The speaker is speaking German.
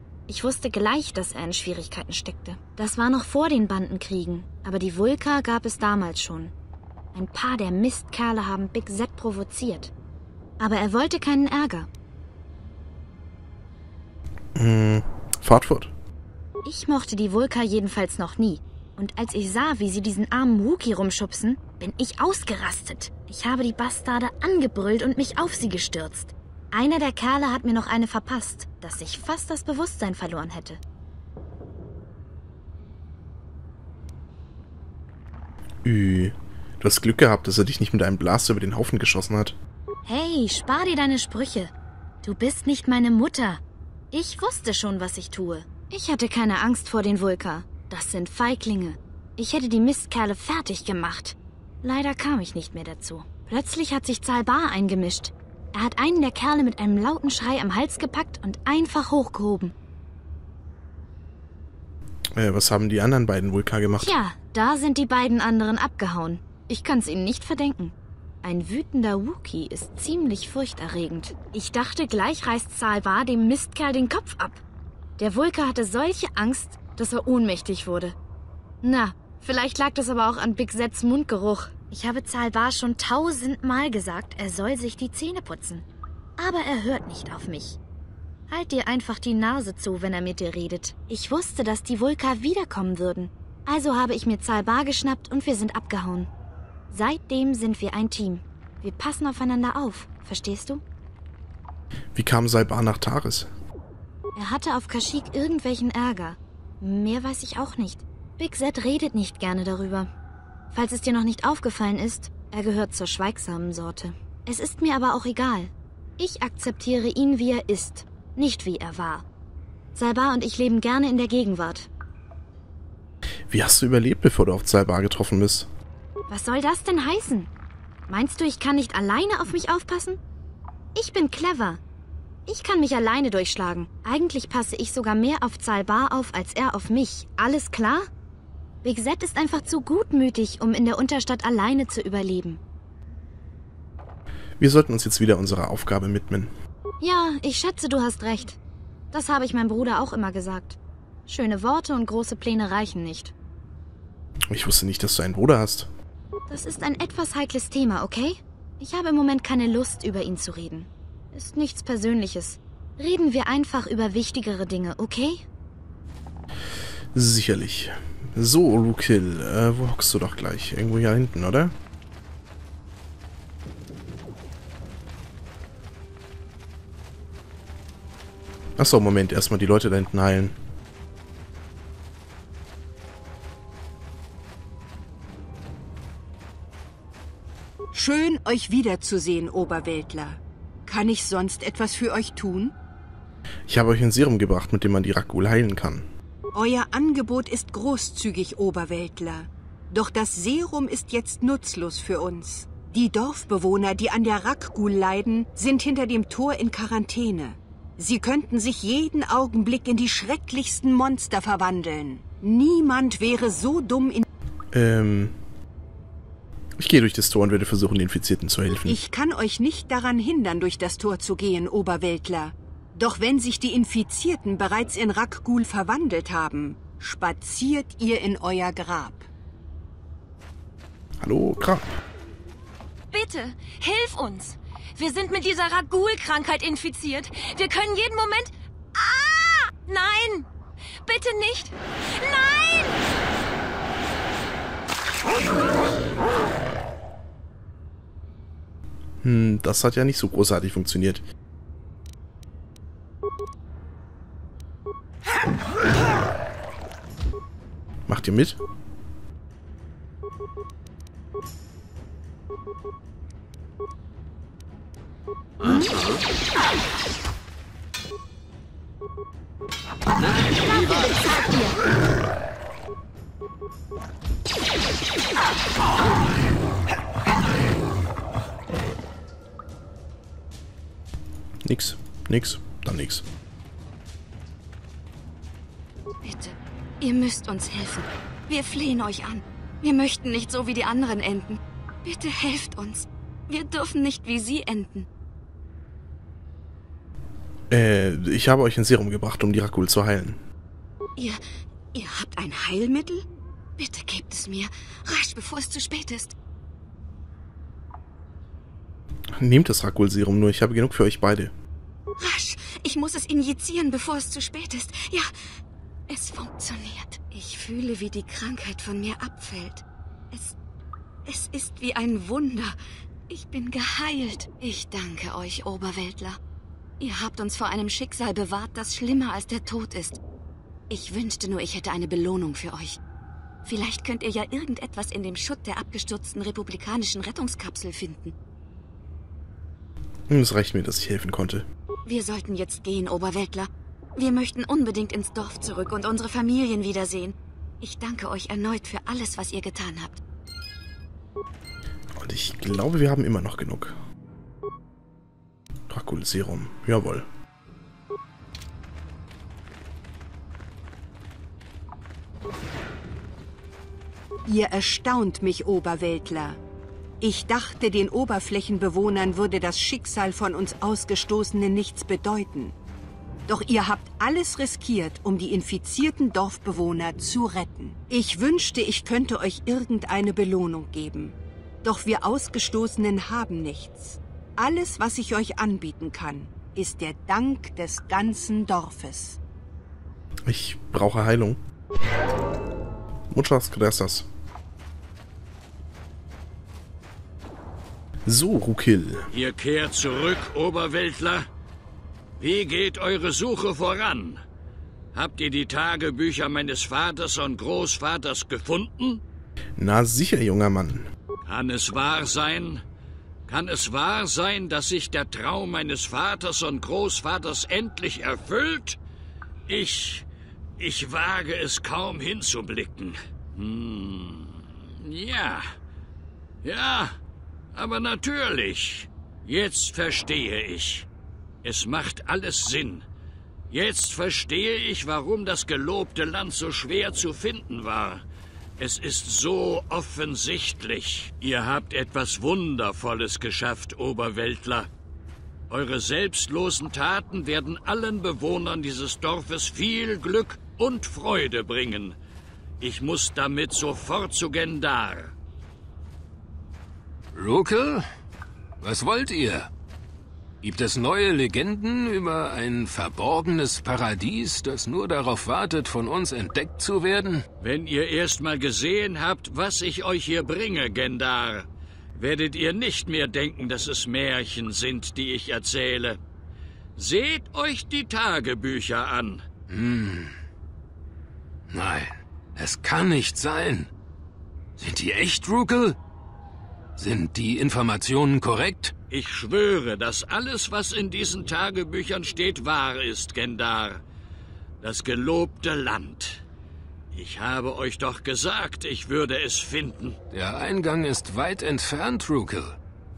Ich wusste gleich, dass er in Schwierigkeiten steckte. Das war noch vor den Bandenkriegen, aber die Vulka gab es damals schon. Ein paar der Mistkerle haben Big Z provoziert. Aber er wollte keinen Ärger. Hm, fahrt fort. Ich mochte die Vulka jedenfalls noch nie. Und als ich sah, wie sie diesen armen Wookie rumschubsen, bin ich ausgerastet. Ich habe die Bastarde angebrüllt und mich auf sie gestürzt. Einer der Kerle hat mir noch eine verpasst, dass ich fast das Bewusstsein verloren hätte. Ü, du hast Glück gehabt, dass er dich nicht mit einem Blaster über den Haufen geschossen hat. Hey, spar dir deine Sprüche. Du bist nicht meine Mutter. Ich wusste schon, was ich tue. Ich hatte keine Angst vor den Vulka. Das sind Feiglinge. Ich hätte die Mistkerle fertig gemacht. Leider kam ich nicht mehr dazu. Plötzlich hat sich Zalbar eingemischt. Er hat einen der Kerle mit einem lauten Schrei am Hals gepackt und einfach hochgehoben. Äh, was haben die anderen beiden Vulka gemacht? Tja, da sind die beiden anderen abgehauen. Ich kann's ihnen nicht verdenken. Ein wütender Wookie ist ziemlich furchterregend. Ich dachte, gleich reißt Zalbar dem Mistkerl den Kopf ab. Der Vulka hatte solche Angst, dass er ohnmächtig wurde. Na, vielleicht lag das aber auch an Big Zets Mundgeruch. Ich habe Zalbar schon tausendmal gesagt, er soll sich die Zähne putzen. Aber er hört nicht auf mich. Halt dir einfach die Nase zu, wenn er mit dir redet. Ich wusste, dass die Vulka wiederkommen würden. Also habe ich mir Zalbar geschnappt und wir sind abgehauen. Seitdem sind wir ein Team. Wir passen aufeinander auf, verstehst du? Wie kam Salbar nach Taris? Er hatte auf Kashyyyk irgendwelchen Ärger. Mehr weiß ich auch nicht. Big Z redet nicht gerne darüber. Falls es dir noch nicht aufgefallen ist, er gehört zur schweigsamen Sorte. Es ist mir aber auch egal. Ich akzeptiere ihn, wie er ist, nicht wie er war. Salbar und ich leben gerne in der Gegenwart. Wie hast du überlebt, bevor du auf Salbar getroffen bist? Was soll das denn heißen? Meinst du, ich kann nicht alleine auf mich aufpassen? Ich bin clever. Ich kann mich alleine durchschlagen. Eigentlich passe ich sogar mehr auf Zalbar auf als er auf mich. Alles klar? Big Z ist einfach zu gutmütig, um in der Unterstadt alleine zu überleben. Wir sollten uns jetzt wieder unserer Aufgabe widmen. Ja, ich schätze, du hast recht. Das habe ich meinem Bruder auch immer gesagt. Schöne Worte und große Pläne reichen nicht. Ich wusste nicht, dass du einen Bruder hast. Das ist ein etwas heikles Thema, okay? Ich habe im Moment keine Lust, über ihn zu reden. Ist nichts Persönliches. Reden wir einfach über wichtigere Dinge, okay? Sicherlich. So, Rukil, äh, wo hockst du doch gleich? Irgendwo hier hinten, oder? Achso, Moment, erstmal die Leute da hinten heilen. Schön, euch wiederzusehen, Oberweltler. Kann ich sonst etwas für euch tun? Ich habe euch ein Serum gebracht, mit dem man die Rakul heilen kann. Euer Angebot ist großzügig, Oberweltler. Doch das Serum ist jetzt nutzlos für uns. Die Dorfbewohner, die an der Rakgul leiden, sind hinter dem Tor in Quarantäne. Sie könnten sich jeden Augenblick in die schrecklichsten Monster verwandeln. Niemand wäre so dumm in... Ähm... Ich gehe durch das Tor und werde versuchen, den Infizierten zu helfen. Ich kann euch nicht daran hindern, durch das Tor zu gehen, Oberweltler. Doch wenn sich die Infizierten bereits in Rakgul verwandelt haben, spaziert ihr in euer Grab. Hallo, Grab. Bitte, hilf uns! Wir sind mit dieser Ragul-Krankheit infiziert. Wir können jeden Moment... Ah! Nein! Bitte nicht! Nein! Hm, das hat ja nicht so großartig funktioniert. Macht ihr mit? Nix, dann nix. Bitte, ihr müsst uns helfen. Wir flehen euch an. Wir möchten nicht so wie die anderen enden. Bitte helft uns. Wir dürfen nicht wie sie enden. Äh, ich habe euch ein Serum gebracht, um die Rakul zu heilen. Ihr, ihr habt ein Heilmittel? Bitte gebt es mir. Rasch, bevor es zu spät ist. Nehmt das Rakul-Serum nur, ich habe genug für euch beide. Rasch, ich muss es injizieren, bevor es zu spät ist. Ja, es funktioniert. Ich fühle, wie die Krankheit von mir abfällt. Es, es ist wie ein Wunder. Ich bin geheilt. Ich danke euch, Oberweltler. Ihr habt uns vor einem Schicksal bewahrt, das schlimmer als der Tod ist. Ich wünschte nur, ich hätte eine Belohnung für euch. Vielleicht könnt ihr ja irgendetwas in dem Schutt der abgestürzten republikanischen Rettungskapsel finden. Es reicht mir, dass ich helfen konnte. Wir sollten jetzt gehen, Oberweltler. Wir möchten unbedingt ins Dorf zurück und unsere Familien wiedersehen. Ich danke euch erneut für alles, was ihr getan habt. Und ich glaube, wir haben immer noch genug. Dracul-Serum, jawohl. Ihr erstaunt mich, Oberweltler. Ich dachte, den Oberflächenbewohnern würde das Schicksal von uns Ausgestoßenen nichts bedeuten. Doch ihr habt alles riskiert, um die infizierten Dorfbewohner zu retten. Ich wünschte, ich könnte euch irgendeine Belohnung geben. Doch wir Ausgestoßenen haben nichts. Alles, was ich euch anbieten kann, ist der Dank des ganzen Dorfes. Ich brauche Heilung. Muchas gracias. So, Rukil. Ihr kehrt zurück, Oberweltler? Wie geht eure Suche voran? Habt ihr die Tagebücher meines Vaters und Großvaters gefunden? Na sicher, junger Mann. Kann es wahr sein? Kann es wahr sein, dass sich der Traum meines Vaters und Großvaters endlich erfüllt? Ich. ich wage es kaum hinzublicken. Hm. Ja. Ja, aber natürlich. Jetzt verstehe ich. Es macht alles Sinn. Jetzt verstehe ich, warum das gelobte Land so schwer zu finden war. Es ist so offensichtlich. Ihr habt etwas Wundervolles geschafft, Oberweltler. Eure selbstlosen Taten werden allen Bewohnern dieses Dorfes viel Glück und Freude bringen. Ich muss damit sofort zu Gendar. Rukel? Was wollt ihr? Gibt es neue Legenden über ein verborgenes Paradies, das nur darauf wartet, von uns entdeckt zu werden? Wenn ihr erst mal gesehen habt, was ich euch hier bringe, Gendar, werdet ihr nicht mehr denken, dass es Märchen sind, die ich erzähle. Seht euch die Tagebücher an. Hm. Nein, es kann nicht sein. Sind die echt, Rukel? Sind die Informationen korrekt? Ich schwöre, dass alles, was in diesen Tagebüchern steht, wahr ist, Gendar. Das gelobte Land. Ich habe euch doch gesagt, ich würde es finden. Der Eingang ist weit entfernt, Rukel.